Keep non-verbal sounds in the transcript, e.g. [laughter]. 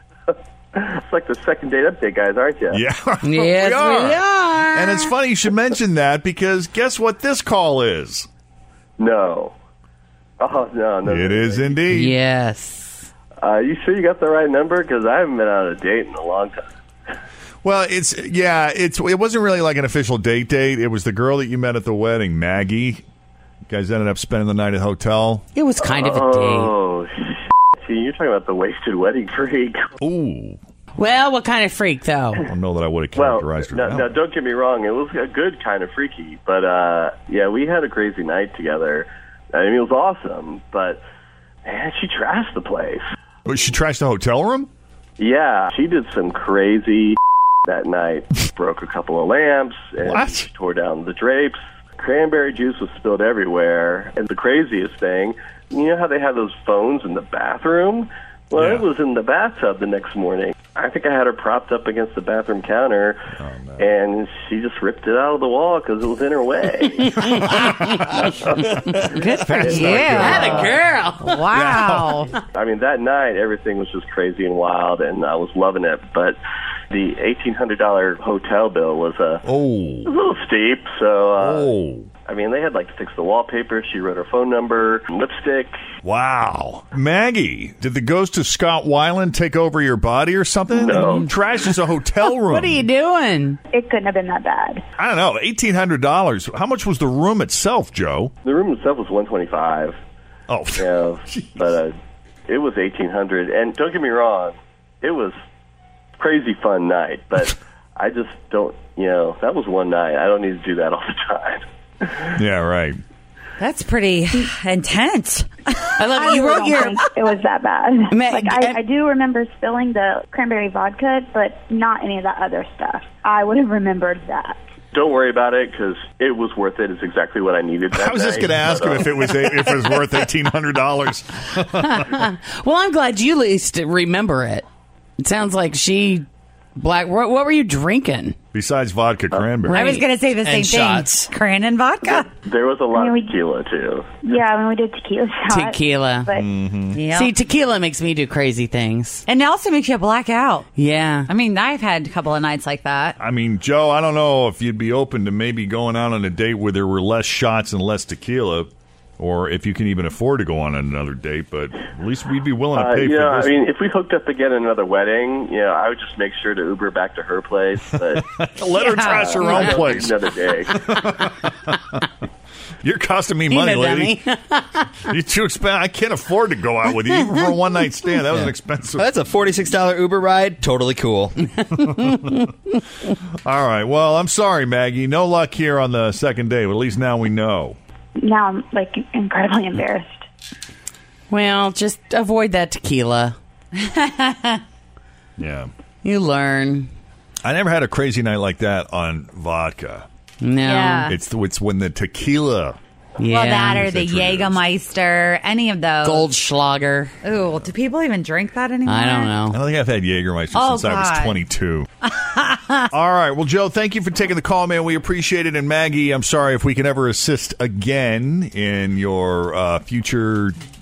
it's like the second date update, guys, aren't you? Yeah. [laughs] Yes, we are. And it's funny you should mention that because guess what this call is? No. Oh no, no. It no. is indeed. Yes. Uh, you sure you got the right number? Because I haven't been on a date in a long time. Well, it's yeah, it's it wasn't really like an official date date. It was the girl that you met at the wedding, Maggie. You guys ended up spending the night at a hotel. It was kind of a date. Oh, see, you're talking about the wasted wedding freak. Ooh, Well, what kind of freak, though? I don't know that I would have Well, characterized her. no, no, that. don't get me wrong. It was a good kind of freaky, but uh, yeah, we had a crazy night together. I mean, it was awesome, but man, she trashed the place. But she trashed the hotel room. Yeah, she did some crazy [laughs] that night. Broke a couple of lamps and What? she tore down the drapes. Cranberry juice was spilled everywhere. And the craziest thing, you know how they have those phones in the bathroom? Well, Yeah. it was in the bathtub the next morning. I think I had her propped up against the bathroom counter, Oh, and she just ripped it out of the wall because it was in her [laughs] way. [laughs] Good for That's you. not good. That a girl. [laughs] Wow. I mean, that night everything was just crazy and wild, and I was loving it. But the eighteen hundred dollar hotel bill was a Oh, a little steep. So, uh, oh, I mean, they had like to fix the wallpaper. She wrote her phone number, lipstick. wow, Maggie, did the ghost of Scott Weiland take over your body or something? No. You trashed a hotel room. [laughs] [laughs] What are you doing? It couldn't have been that bad. I don't know. Eighteen hundred dollars. How much was the room itself, Joe? The room itself was one twenty five. [laughs] Oh, You know, but uh, it was eighteen hundred. And don't get me wrong, it was crazy fun night. [laughs] But I just don't, you know, that was one night. I don't need to do that all the time. [laughs] yeah, right. That's pretty intense. I love it. You I wrote don't [laughs] your. think it was that bad. Ma- like I, and- I do remember spilling the cranberry vodka, but not any of that other stuff. I would have remembered that. Don't worry about it because it was worth it. It's exactly what I needed. That I was just night. going uh, to ask him if it was if it was worth eighteen hundred dollars. Well, I'm glad you at least remember it. It sounds like she Black, what, what were you drinking? Besides vodka Uh, cranberry. I was going to say the same thing. Cran and vodka. There was a lot of tequila too. Yeah, when we did tequila shots. Tequila. But Yeah. See, tequila makes me do crazy things. And it also makes you black out. Yeah. I mean, I've had a couple of nights like that. I mean, Joe, I don't know if you'd be open to maybe going out on a date where there were less shots and less tequila, or if you can even afford to go on another date, but at least we'd be willing to Uh, pay yeah, for this. I mean, if we hooked up again at another wedding, you know, I would just make sure to Uber back to her place. But Let her [laughs] trash her own place. [laughs] another day. You're costing me You money, know, lady. [laughs] You're too expensive. I can't afford to go out with you even for a one night stand. That was an expensive. Well, that's a forty-six dollar Uber ride. Totally cool. All right. Well, I'm sorry, Maggie. No luck here on the second day, but at least now we know. Now I'm like incredibly embarrassed. Well, just avoid that tequila. Yeah. You learn. I never had a crazy night like that on vodka. No. Yeah. It's it's when the tequila. Well, that or the Jägermeister, any of those. Goldschlager. Ooh, do people even drink that anymore? I don't know. I don't think I've had Jägermeister Oh, since I was God. 22. [laughs] All right. Well, Joe, thank you for taking the call, man. We appreciate it. And Maggie, I'm sorry if we can ever assist again in your uh, future